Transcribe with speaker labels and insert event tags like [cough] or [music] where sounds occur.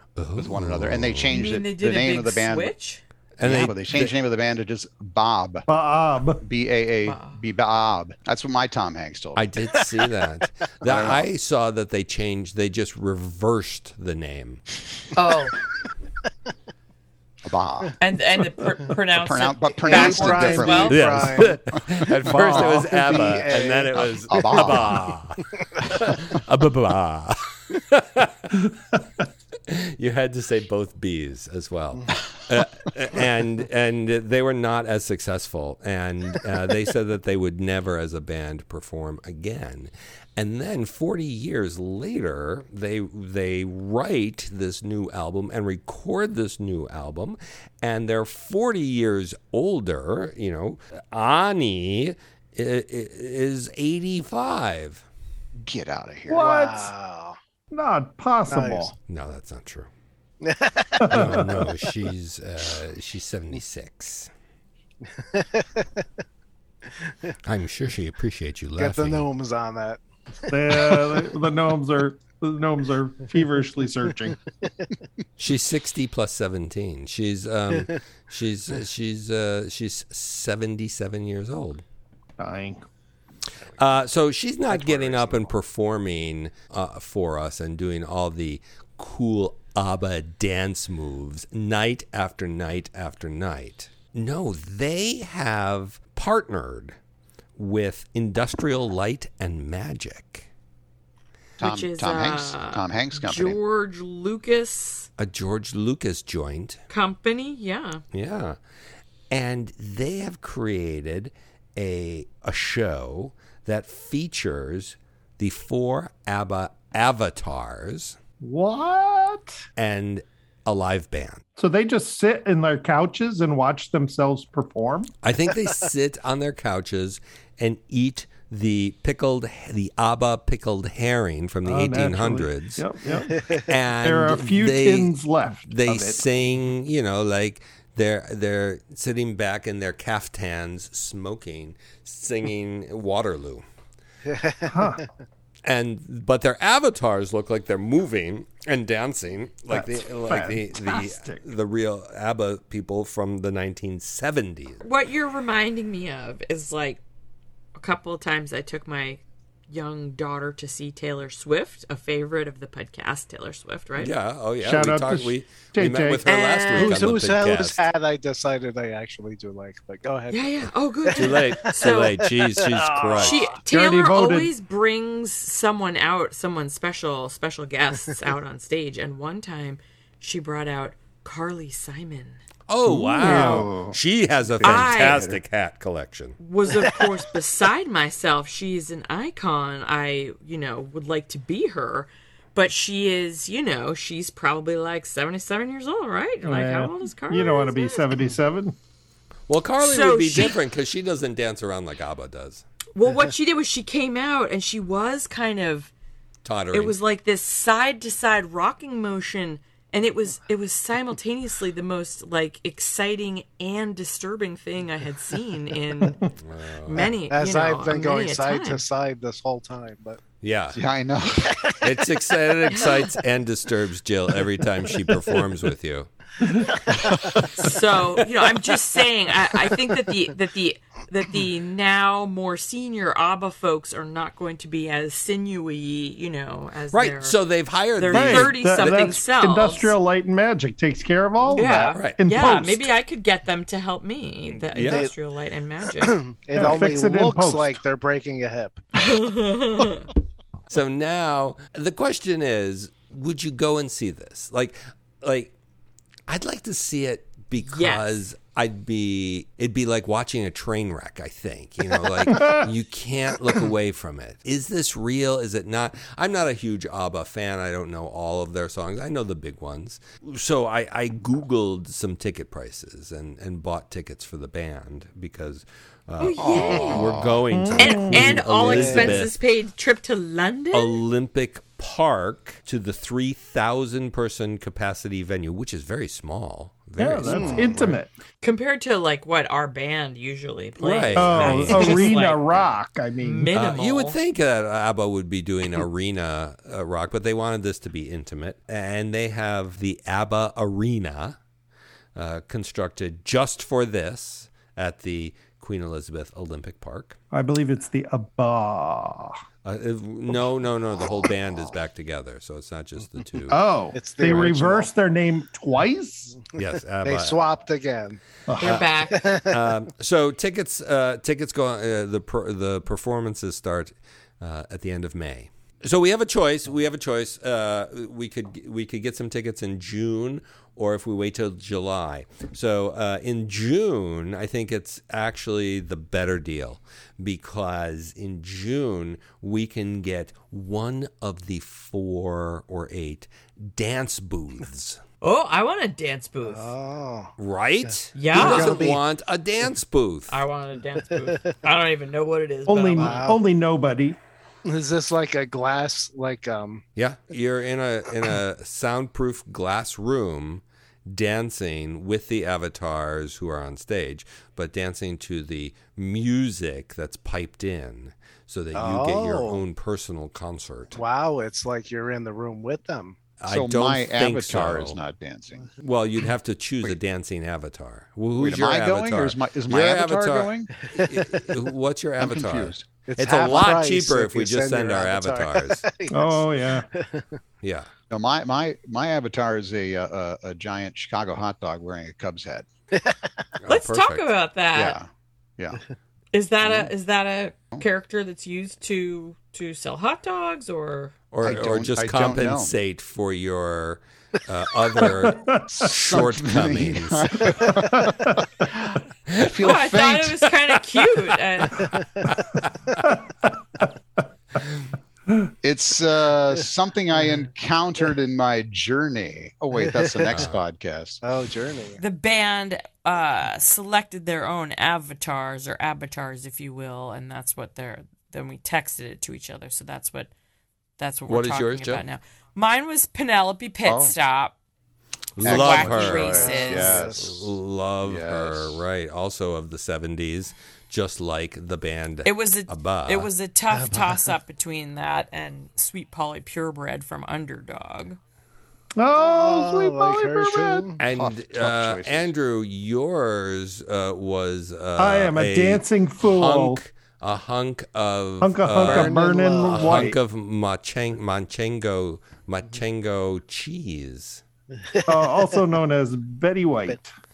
Speaker 1: with one another, and they
Speaker 2: you
Speaker 1: changed
Speaker 2: mean
Speaker 1: it,
Speaker 2: they
Speaker 1: the
Speaker 2: did a
Speaker 1: name
Speaker 2: big
Speaker 1: of the band. [laughs]
Speaker 2: switch?
Speaker 3: and
Speaker 1: yeah,
Speaker 3: they,
Speaker 1: but they changed the name of the band to just Bob.
Speaker 4: Bob.
Speaker 1: B A A B Bob. That's what my Tom Hanks told me.
Speaker 3: I did see
Speaker 4: [laughs]
Speaker 3: that. that I saw that they changed they just reversed the name.
Speaker 2: Oh,
Speaker 1: Bob.
Speaker 2: and and the pr-
Speaker 1: [laughs]
Speaker 2: pronounced
Speaker 1: Pronoun-
Speaker 2: it
Speaker 1: but pronounced it
Speaker 2: backwards as
Speaker 1: differently.
Speaker 2: well?
Speaker 3: Yes.
Speaker 4: Brian.
Speaker 3: [laughs] At first it was
Speaker 4: Bah.
Speaker 3: ABBA,
Speaker 4: [laughs] B A
Speaker 3: and then it was
Speaker 1: A bah.
Speaker 3: ABBA. [laughs] ABBA. [laughs] you had to say both B's as
Speaker 4: [laughs]
Speaker 3: well, Uh, and and they were not as successful, and uh, they said that they would never, as a band, perform again. And then 40 years later, they they write this new album and record this new album, and they're 40 years older. You know, Ani i- i- is 85.
Speaker 1: Get out of here.
Speaker 4: What?
Speaker 5: Wow.
Speaker 4: Not possible.
Speaker 3: No, that's
Speaker 5: [laughs]
Speaker 3: not true. no, no, she's uh, she's seventy
Speaker 5: [laughs]
Speaker 3: six. I'm sure she appreciates you
Speaker 5: Got the
Speaker 3: laughing.
Speaker 5: gnomes on that.
Speaker 4: [laughs] The, the gnomes are the gnomes are feverishly searching.
Speaker 3: She's sixty plus seventeen. She's
Speaker 5: [laughs]
Speaker 3: um, she's she's uh, she's seventy seven years old.
Speaker 4: Dying.
Speaker 3: Uh, so she's not getting up and performing uh, for us and doing all the cool ABBA dance moves night after night after night. No, they have partnered with Industrial Light and Magic,
Speaker 1: Tom,
Speaker 2: Which is,
Speaker 1: Tom Hanks.
Speaker 2: uh,
Speaker 1: Tom Hanks company.
Speaker 2: George Lucas
Speaker 3: a George Lucas joint.
Speaker 2: company. Yeah.
Speaker 3: Yeah. And they have created a a show that features the four ABBA avatars
Speaker 4: What?
Speaker 3: and a live band.
Speaker 4: So they just sit in their couches and watch themselves perform?
Speaker 3: I think
Speaker 4: [laughs]
Speaker 3: they sit on their couches and eat the pickled the ABBA pickled herring from the
Speaker 4: Oh, naturally.
Speaker 3: 1800s.
Speaker 4: Yep, yep.
Speaker 3: And
Speaker 4: There are a few
Speaker 3: they,
Speaker 4: tins left.
Speaker 3: They
Speaker 4: of it.
Speaker 3: sing, you know, like they're they're sitting back in their caftans smoking, singing Waterloo.
Speaker 4: [laughs] Huh.
Speaker 3: and but their avatars look like they're moving and dancing like
Speaker 4: That's
Speaker 3: the like the, the
Speaker 4: fantastic.
Speaker 3: the real ABBA people from the 1970s.
Speaker 2: What you're reminding me of is like a couple of times I took my young daughter to see Taylor Swift, a favorite of the podcast, Taylor Swift, right?
Speaker 3: Yeah. Oh, yeah.
Speaker 4: Shout
Speaker 3: we
Speaker 4: out to
Speaker 3: talked, we, we
Speaker 4: JJ.
Speaker 3: met with her last
Speaker 2: And-
Speaker 3: week.
Speaker 5: Who's
Speaker 3: on the
Speaker 5: who's that was
Speaker 3: podcast.
Speaker 5: ad I decided I actually do like, but go ahead.
Speaker 2: Yeah, yeah. Oh, good.
Speaker 3: Too
Speaker 4: [laughs]
Speaker 2: [laughs]
Speaker 3: late. Too
Speaker 2: So-
Speaker 3: late. Jeez, she's Christ.
Speaker 2: She
Speaker 4: She already
Speaker 2: Taylor
Speaker 4: voted.
Speaker 2: always brings someone out, someone special, special guests out on stage. And one time, she brought out Carly Simon.
Speaker 3: oh, wow.
Speaker 1: Ooh.
Speaker 3: She has a
Speaker 2: I-
Speaker 3: fantastic hat collection.
Speaker 2: Was of
Speaker 4: [laughs]
Speaker 2: course beside myself. She's an icon. I, you know, would like to be her, but she is, you know, she's probably like seventy-seven years old, right? Like how
Speaker 4: Yeah.
Speaker 2: old is Carly?
Speaker 4: You don't want to be
Speaker 2: Simon?
Speaker 4: 77.
Speaker 3: Well, Carly
Speaker 2: So
Speaker 3: would be
Speaker 2: she-
Speaker 3: different because she doesn't dance around like Abba does.
Speaker 4: [laughs]
Speaker 2: Well, what she did was she came out and she was kind of
Speaker 3: Tottering.
Speaker 2: it was like this side to side rocking motion and it was it was simultaneously the most like exciting and disturbing thing I had seen in many
Speaker 5: As
Speaker 2: you know,
Speaker 5: I've been
Speaker 2: many
Speaker 5: going
Speaker 2: a
Speaker 5: side
Speaker 2: time.
Speaker 5: to side this whole time, but
Speaker 3: yeah.
Speaker 1: Yeah, I know. [laughs]
Speaker 3: It's ex- it excites and disturbs Jill every time she performs with you.
Speaker 2: So you know, I'm just saying. I, I think that the that the that the now more senior ABBA folks are not going to be as sinewy, you know, as
Speaker 3: Right.
Speaker 2: their-
Speaker 3: so they've hired
Speaker 2: they're
Speaker 3: these-
Speaker 2: Right. 30
Speaker 4: That-
Speaker 2: something
Speaker 4: that's
Speaker 2: cells.
Speaker 4: Industrial light and magic takes care of all
Speaker 2: yeah,
Speaker 4: of that.
Speaker 3: Right.
Speaker 4: In
Speaker 2: yeah.
Speaker 4: post.
Speaker 2: Maybe I could get them to help me. The
Speaker 3: Yeah.
Speaker 2: industrial light
Speaker 3: [clears throat]
Speaker 2: and magic.
Speaker 5: it
Speaker 4: Yeah,
Speaker 5: only
Speaker 4: fix it in
Speaker 5: looks
Speaker 4: post.
Speaker 5: like they're breaking a hip.
Speaker 3: So now the question is, would you go and see this? Like like I'd like to see it because I'd be it'd be like watching a train wreck, I think. You know,
Speaker 2: [laughs]
Speaker 3: like you can't look away from it. Is this real? Is it not? I'm not a huge ABBA fan. I don't know all of their songs. I know the big ones. So I, I Googled some ticket prices and, and bought tickets for the band because uh, we're going to
Speaker 2: Oh,
Speaker 4: Mm.
Speaker 2: and and all
Speaker 3: Elizabeth
Speaker 2: expenses paid trip to London.
Speaker 3: Olympic Park to the 3,000 person capacity venue, which is very small. Very
Speaker 4: Yeah, that's
Speaker 3: small.
Speaker 4: intimate.
Speaker 2: compared to like what our band usually plays.
Speaker 3: Right.
Speaker 4: Oh,
Speaker 2: It's just,
Speaker 4: arena
Speaker 2: like,
Speaker 4: rock. I mean,
Speaker 3: Uh,
Speaker 2: Minimal.
Speaker 3: you would think that ABBA would be doing arena uh, rock, but they wanted this to be intimate. And they have the ABBA Arena uh, constructed just for this at the Queen Elizabeth Olympic Park.
Speaker 4: I believe it's the Abba.
Speaker 3: Uh, if- no, no, no. The whole band is back together. So it's not just the two.
Speaker 4: [laughs] Oh,
Speaker 5: It's the
Speaker 4: they
Speaker 5: original.
Speaker 4: reversed their name twice.
Speaker 3: Yes.
Speaker 5: They
Speaker 3: ABBA.
Speaker 5: swapped again. [laughs]
Speaker 2: They're back.
Speaker 3: [laughs] um, so tickets uh, tickets go uh, the per, the performances start uh, at the end of May. So we have a choice. We have a choice. Uh, we could we could get some tickets in June, or if we wait till July. So uh, in June, I think it's actually the better deal because in June we can get one of the four or eight dance booths.
Speaker 2: oh, I want a dance booth.
Speaker 3: Uh.
Speaker 5: Oh,
Speaker 3: Right?
Speaker 2: Yeah.
Speaker 3: Who
Speaker 5: Gonna
Speaker 3: doesn't
Speaker 5: be-
Speaker 3: want a dance booth?
Speaker 2: I want a dance booth. I don't even know what it is. but I
Speaker 4: Only,
Speaker 2: want
Speaker 4: only nobody.
Speaker 5: is this like a glass? Like um,
Speaker 3: Yeah, you're in a in a soundproof glass room dancing with the avatars who are on stage, but dancing to the music that's piped in so that you get your
Speaker 5: Oh.
Speaker 3: own personal concert.
Speaker 5: wow, it's like you're in the room with them.
Speaker 3: I
Speaker 1: so
Speaker 3: don't
Speaker 1: my
Speaker 3: think
Speaker 1: avatar
Speaker 3: so.
Speaker 1: is not dancing.
Speaker 3: Well, you'd have to choose a dancing avatar. Well, who's
Speaker 1: Wait, am
Speaker 3: your
Speaker 1: I
Speaker 3: avatar?
Speaker 1: going or is my is my
Speaker 3: Your
Speaker 1: avatar, going?
Speaker 3: going? What's your
Speaker 1: I'm
Speaker 3: avatar?
Speaker 1: confused.
Speaker 3: It's, a
Speaker 5: half
Speaker 3: lot
Speaker 5: price
Speaker 3: cheaper if
Speaker 5: you
Speaker 3: we just send
Speaker 5: your
Speaker 3: our
Speaker 1: [laughs]
Speaker 5: avatar.
Speaker 3: avatars.
Speaker 5: [laughs] Yes.
Speaker 4: Oh yeah.
Speaker 3: yeah.
Speaker 1: No, my my my avatar is a uh, a, a giant Chicago hot dog wearing a Cubs hat.
Speaker 3: Oh,
Speaker 2: Let's talk
Speaker 3: perfect. Mm-hmm.
Speaker 2: about that.
Speaker 1: yeah, yeah.
Speaker 2: Is that a is that a character that's used to to sell hot dogs or
Speaker 1: I
Speaker 3: or, or
Speaker 1: don't- I
Speaker 3: just
Speaker 1: don't know.
Speaker 3: compensate for your uh,
Speaker 2: [laughs]
Speaker 3: other [laughs]
Speaker 1: [laughs]
Speaker 3: shortcomings.
Speaker 1: I feel
Speaker 2: [laughs] Oh, I
Speaker 1: faint.
Speaker 2: thought it was kind of cute. And
Speaker 1: It's uh, something I encountered in my journey. Oh wait, that's the next podcast.
Speaker 5: Oh, journey.
Speaker 2: the band uh, selected their own avatars or avatars, if you will, and that's what they're. Then we texted it to each other, so that's what that's what we're
Speaker 3: What is
Speaker 2: talking
Speaker 3: yours, Oh. Jill?
Speaker 2: about now. Mine was Penelope Pitstop.
Speaker 3: Love
Speaker 2: Wacky
Speaker 3: her.
Speaker 2: races.
Speaker 1: Yes.
Speaker 3: Love her.
Speaker 1: Yes.
Speaker 3: Right. Also of the 70s, just like the band.
Speaker 2: It was a
Speaker 3: Abba.
Speaker 2: it was
Speaker 3: [laughs]
Speaker 2: a tough toss up between that and Sweet Polly Purebred from Underdog.
Speaker 4: Oh,
Speaker 5: Oh,
Speaker 4: sweet
Speaker 5: like
Speaker 4: Polly
Speaker 5: her
Speaker 4: Perman.
Speaker 5: too?
Speaker 3: and
Speaker 1: Tough- tough
Speaker 3: uh,
Speaker 1: choices.
Speaker 3: Andrew, yours uh, was. Uh,
Speaker 4: I am a, dancing fool.
Speaker 3: punk a hunk of
Speaker 4: Hunk of
Speaker 3: uh,
Speaker 4: hunk
Speaker 5: Burning
Speaker 4: of burning
Speaker 5: love.
Speaker 3: a hunk
Speaker 4: white.
Speaker 3: of machang- manchengo manchengo cheese.
Speaker 4: uh, also known as Betty White.